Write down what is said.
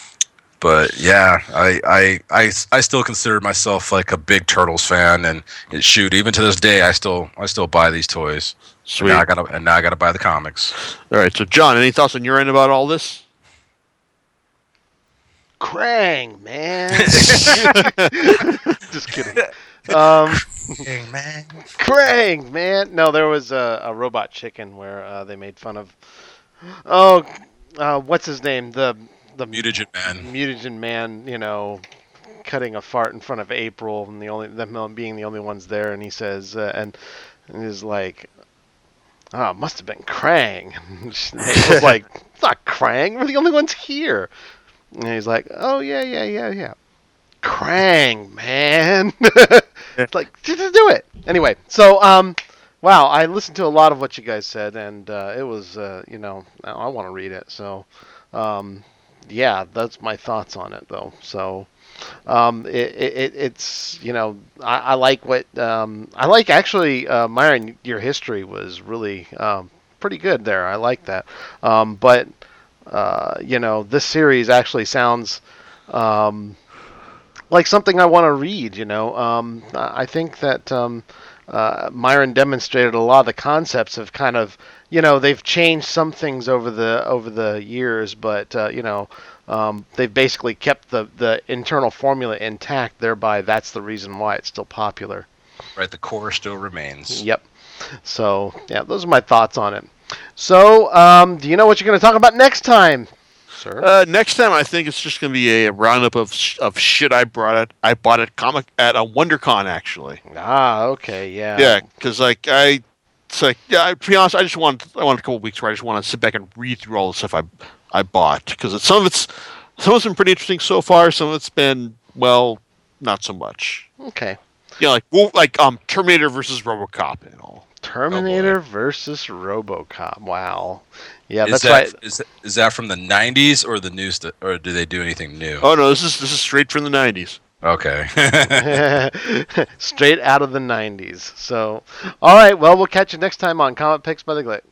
but yeah, I, I I I still consider myself like a big turtles fan, and it, shoot, even to this day, I still I still buy these toys. Sweet. And now I gotta and now I gotta buy the comics. All right, so John, any thoughts on your end about all this? Krang, man. Just kidding. Um, Krang, man. Krang, man. No, there was a, a robot chicken where uh, they made fun of. Oh, uh, what's his name? The the mutagen man. Mutagen man. You know, cutting a fart in front of April, and the only them being the only ones there, and he says, uh, and, and he's like, oh, it must have been Krang. April's like, it's not Krang. We're the only ones here. And he's like, oh yeah, yeah, yeah, yeah. Krang, man. it's like just do it anyway. So um, wow, I listened to a lot of what you guys said, and uh, it was uh, you know I want to read it. So um, yeah, that's my thoughts on it though. So um, it, it, it's you know I, I like what um, I like actually uh, Myron your history was really um, pretty good there I like that um, but uh, you know this series actually sounds um, like something I want to read. You know, um, I think that um, uh, Myron demonstrated a lot of the concepts of kind of you know they've changed some things over the over the years, but uh, you know um, they've basically kept the the internal formula intact. Thereby, that's the reason why it's still popular. Right, the core still remains. Yep. So yeah, those are my thoughts on it. So, um, do you know what you're going to talk about next time? Sir? Uh, next time, I think it's just going to be a roundup of of shit I brought at I bought at comic at a WonderCon actually. Ah, okay, yeah. Yeah, because like I, it's like yeah. To be honest, I just want I want a couple weeks where I just want to sit back and read through all the stuff I I bought because some of it's some of it's been pretty interesting so far. Some of it's been well, not so much. Okay. Yeah, like well, like um Terminator versus RoboCop and all. Terminator oh versus RoboCop. Wow. Yeah, is that's that, right. Is, is that from the '90s or the new st- or do they do anything new? Oh no, this is this is straight from the '90s. Okay. straight out of the '90s. So, all right. Well, we'll catch you next time on Comic Picks by the Glick.